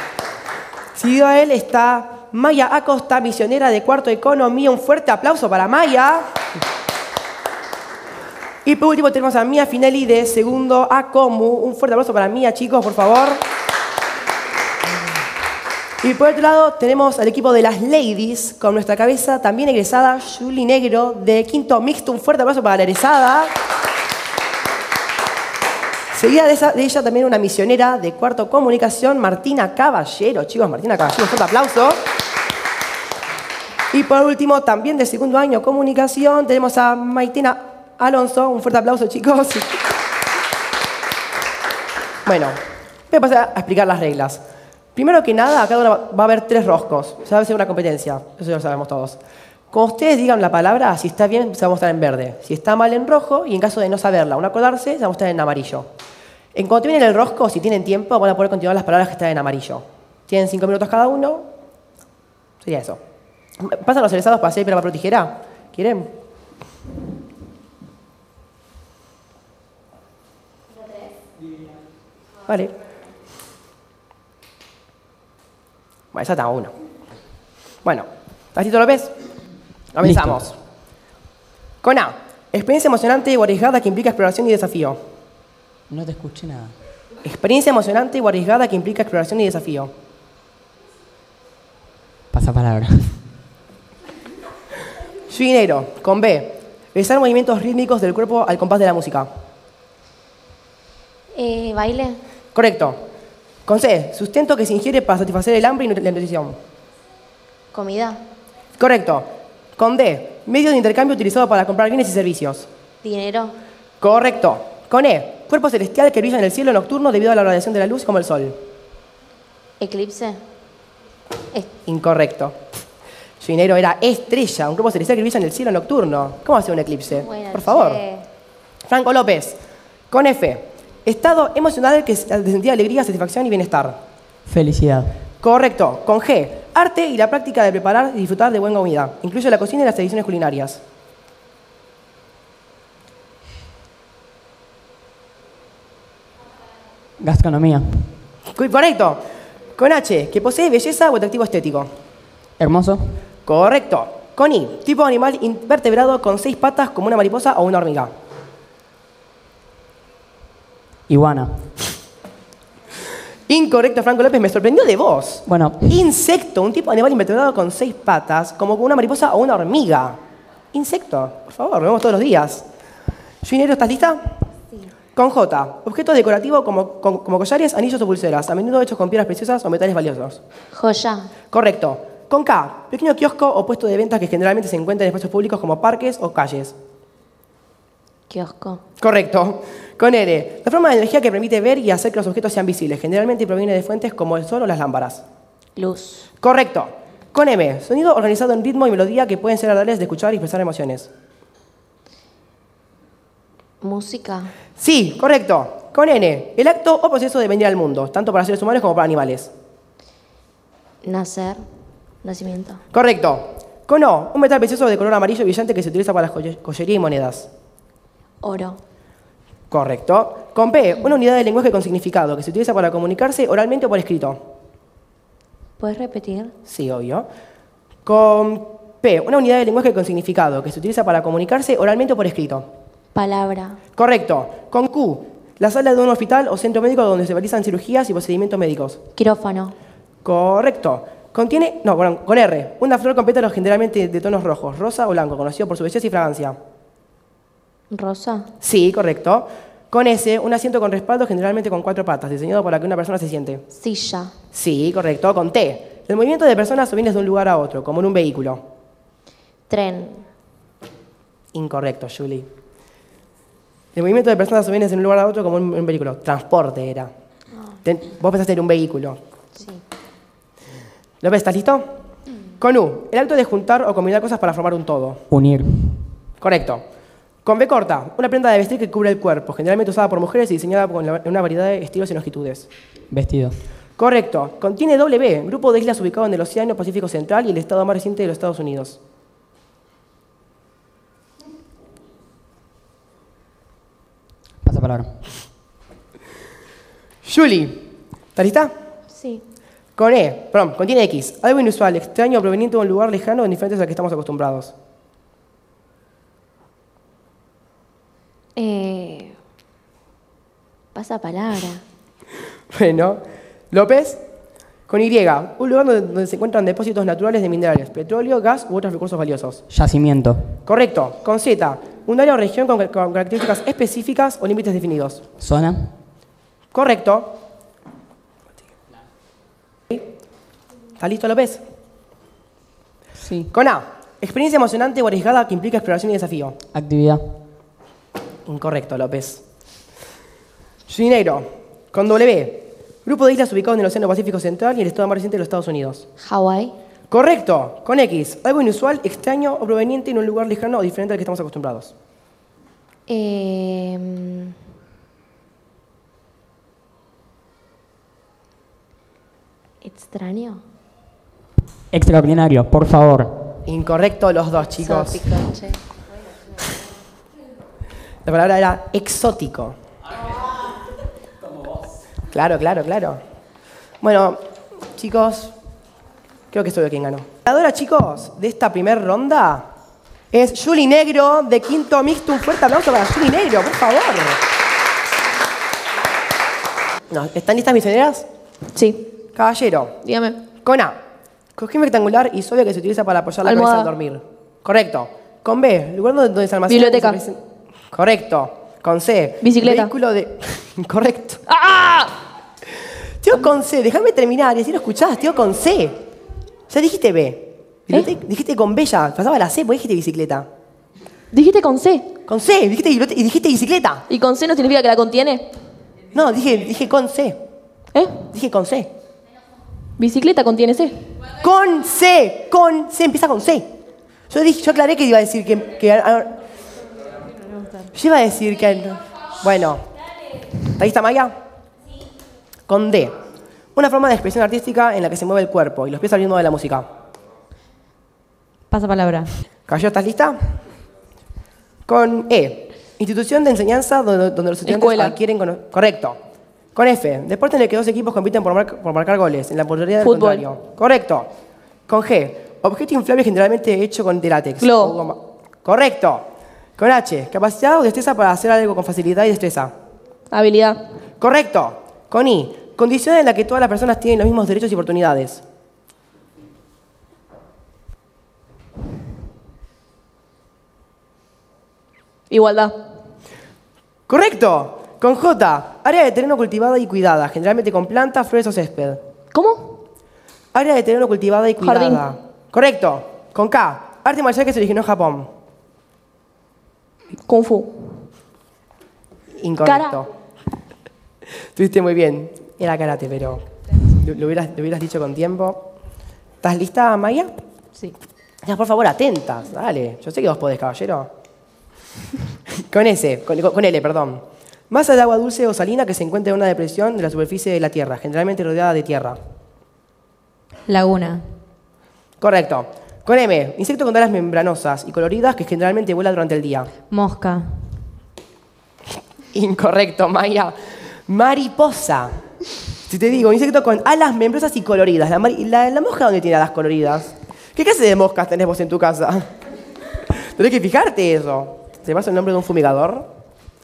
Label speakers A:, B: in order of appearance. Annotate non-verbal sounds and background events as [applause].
A: Seguido a él está Maya Acosta, misionera de Cuarto de Economía. Un fuerte aplauso para Maya. Y por último tenemos a Mía Finelli de segundo a Comu. Un fuerte aplauso para Mía, chicos, por favor. Y por otro lado tenemos al equipo de las Ladies, con nuestra cabeza también egresada, Julie Negro, de quinto mixto. Un fuerte aplauso para la egresada. Seguida de, esa- de ella también una misionera de cuarto comunicación, Martina Caballero. Chicos, Martina Caballero, un fuerte aplauso. Y por último, también de segundo año comunicación, tenemos a Maitina Alonso. Un fuerte aplauso, chicos. Bueno, voy a pasar a explicar las reglas. Primero que nada, acá va a haber tres roscos. O sea, va a ser una competencia. Eso ya lo sabemos todos. Cuando ustedes digan la palabra, si está bien, se vamos a estar en verde. Si está mal, en rojo. Y en caso de no saberla o no acordarse, se vamos a estar en amarillo. En cuanto viene el rosco, si tienen tiempo, van a poder continuar las palabras que están en amarillo. Tienen cinco minutos cada uno. Sería eso. ¿Pasan los egresados para hacer para protigera? ¿Quieren? Vale. Bueno, ya está uno. Bueno, Tacito López, comenzamos. Con A, experiencia emocionante o arriesgada que implica exploración y desafío.
B: No te escuché nada.
A: Experiencia emocionante o arriesgada que implica exploración y desafío.
B: Pasa palabra.
A: Dinero, con B, besar movimientos rítmicos del cuerpo al compás de la música.
C: Eh, ¿Baile?
A: Correcto. Con C, sustento que se ingiere para satisfacer el hambre y nut- la nutrición.
C: ¿Comida?
A: Correcto. Con D, medio de intercambio utilizado para comprar bienes y servicios.
C: ¿Dinero?
A: Correcto. Con E, cuerpo celestial que brilla en el cielo nocturno debido a la radiación de la luz como el sol.
C: ¿Eclipse? Es-
A: Incorrecto. Dinero era estrella, un cuerpo celestial que brilla en el cielo nocturno. ¿Cómo hace un eclipse?
C: Buena,
A: Eh, Por favor.
C: che.
A: Franco López, con F, estado emocional que se- de sentir alegría, satisfacción y bienestar.
B: [laughs] Felicidad.
A: Correcto. Con G, arte y la práctica de preparar y disfrutar de buena comida. Incluye la cocina y las tradiciones culinarias.
B: Gastronomía.
A: Cu- Correcto. Con H, que posee belleza o atractivo estético.
B: Hermoso.
A: Correcto. Con I, tipo de animal invertebrado con seis patas como una mariposa o una hormiga.
B: Iguana.
A: Incorrecto, Franco López, me sorprendió de vos.
B: Bueno,
A: Insecto, un tipo de animal invertebrado con seis patas, como una mariposa o una hormiga. Insecto, por favor, lo vemos todos los días. Junero, ¿estás lista?
C: Sí.
A: Con J, objeto decorativo como, como- como collares, anillos o pulseras, a menudo hechos con piedras preciosas o metales valiosos.
C: ¿Joya?
A: Correcto. Con K, pequeño kiosco o puesto de ventas que generalmente se encuentra en espacios públicos como parques o calles.
C: ¿Kiosco?
A: Correcto. Con L, la forma de energía que permite ver y hacer que los objetos sean visibles, generalmente proviene de fuentes como el sol o las lámparas.
C: ¿Luz?
A: Correcto. Con M, sonido organizado en ritmo y melodía que pueden ser agradables de escuchar y expresar emociones.
C: ¿Música?
A: Sí, correcto. Con N, el acto o proceso de venir al mundo, tanto para seres humanos como para animales.
C: ¿Nacer? ¿Nacimiento?
A: Correcto. Con O, un metal precioso de color amarillo brillante que se utiliza para la joye- joyería y monedas.
C: ¿Oro?
A: Correcto. Con P, una unidad de lenguaje con significado que se utiliza para comunicarse oralmente o por escrito.
C: ¿Puedes repetir?
A: Sí, obvio. Con P, una unidad de lenguaje con significado que se utiliza para comunicarse oralmente o por escrito.
C: ¿Palabra?
A: Correcto. Con Q, la sala de un hospital o centro médico donde se realizan cirugías y procedimientos médicos.
C: ¿Quirófano?
A: Correcto. Contiene, no, con, con R, una flor con pétalos generalmente de tonos rojos, rosa o blanco, conocido por su belleza y fragancia.
C: ¿Rosa?
A: Sí, correcto. Con S, un asiento con respaldo generalmente con cuatro patas, diseñado para que una persona se siente.
C: ¿Silla?
A: Sí, correcto. Con T, el movimiento de personas o bienes de un lugar a otro, como en un vehículo.
C: ¿Tren?
A: Incorrecto, Julie. El movimiento de personas o bienes de un lugar a otro, como en un, en un vehículo. Transporte era. Ten- vos pensaste en un vehículo,
C: Sí.
A: López, ¿estás listo? Con U, el acto de juntar o combinar cosas para formar un todo.
B: unir.
A: Correcto. Con B corta, una prenda de vestir que cubre el cuerpo, generalmente usada por mujeres y diseñada con la- en una variedad de estilos y longitudes.
B: Vestido.
A: Correcto. Contiene W, grupo de islas ubicado en el Océano Pacífico Central y el estado más reciente de los Estados Unidos.
B: Pasa palabra.
A: Julie, ¿estás lista?
C: Sí.
A: Con E, perdón, contiene X. Algo inusual, extraño, proveniente de un lugar lejano o diferente al que estamos acostumbrados.
C: Eh, pasa palabra.
A: [laughs] Bueno, López, con Y, un lugar donde, donde se encuentran depósitos naturales de minerales, petróleo, gas u otros recursos valiosos.
B: Yacimiento.
A: Correcto, con Z, un área o región con, con características específicas o límites definidos.
B: Zona.
A: Correcto. ¿Está listo, López?
B: Sí.
A: Con A, experiencia emocionante o arriesgada que implica exploración y desafío.
B: Actividad.
A: Incorrecto, López. Dinero, con W, grupo de islas ubicado en el Océano Pacífico Central y el estado más reciente de los Estados Unidos.
C: Hawái.
A: Correcto, con X. Algo inusual, extraño o proveniente en un lugar lejano o diferente al que estamos acostumbrados.
C: Eh, mm, extraño.
B: Extraordinario, por favor.
A: Incorrecto los dos, chicos.
C: Exótico, che.
A: La palabra era exótico. Claro, claro, claro. Bueno, chicos, creo que estoy quien ganó. La ganadora, chicos, de esta primera ronda es Julie Negro de Quinto Mixto. Un fuerte aplauso para Julie Negro, por favor. No, ¿Están listas misioneras?
C: Sí,
A: Caballero,
C: dígame.
A: Con A. Cojín rectangular y suave que se utiliza para apoyar la
C: Almohada.
A: cabeza al dormir. Correcto. Con B. Lugar donde, donde se almacena.
C: Biblioteca.
A: donde se presen- Correcto. Con C.
C: Bicicleta. ¡Ah!
A: Vehículo de. [laughs] Correcto. Tío, con C. Déjame terminar. Y así lo escuchás, tío, con C. Ya dijiste B.
C: ¿Eh?
A: Bibliote- Dijiste con B ya. Pasaba la C, porque dijiste bicicleta.
D: Dijiste con C.
A: Con C. Dijiste bibliote- y dijiste bicicleta.
D: ¿Y con C no significa que la contiene?
A: No, dije, dije con C.
D: ¿Eh?
A: Dije con C.
D: Bicicleta contiene C.
A: Con C, con C, empieza con C. Yo, dije, yo aclaré que iba a decir que... que- a- yo iba a decir que... Bueno, ¿ahí está Maya? Con D. Una forma de expresión artística en la que se mueve el cuerpo y los pies al ritmo de la música.
E: Pasa palabra.
A: Cayo, ¿estás lista? Con E. Institución de enseñanza donde, donde los estudiantes
D: Escuela.
A: adquieren... cono- Correcto. Con F. Deporte en el que dos equipos compiten por, mar- por marcar goles en la portería del
D: Fútbol.
A: contrario. Correcto. Con G. Objeto inflable generalmente hecho con de látex.
D: Globo.
A: O goma. Correcto. Con H. Capacidad o destreza para hacer algo con facilidad y destreza.
D: Habilidad.
A: Correcto. Con I. Condición en la que todas las personas tienen los mismos derechos y oportunidades.
D: Igualdad.
A: Correcto. Con J. Área de terreno cultivada y cuidada, generalmente con plantas, flores o césped.
D: ¿Cómo?
A: Área de terreno cultivada y cuidada.
D: Jardín.
A: Correcto. Con K. Arte marcial que se originó en Japón.
D: Kung Fu.
A: Incorrecto. Estuviste muy bien. Era karate, pero lo, lo hubieras, lo hubieras dicho con tiempo. ¿Estás lista, Maya?
E: Sí.
A: Ya, por favor, atentas. Dale. Yo sé que vos podés, caballero. con S, con, con L, perdón. Masa de agua dulce o salina que se encuentra en una depresión de la superficie de la Tierra, generalmente rodeada de tierra.
E: Laguna.
A: Correcto. Con M, insecto con alas membranosas y coloridas que generalmente vuela durante el día.
E: Mosca.
A: [laughs] Incorrecto, Maya. Mariposa. Si te digo, insecto con alas membrosas y coloridas. ¿La, mari- la, la mosca dónde tiene alas coloridas? ¿Qué clase de moscas tenés vos en tu casa? [laughs] Tenés que fijarte eso. ¿Te pasa el nombre de un fumigador?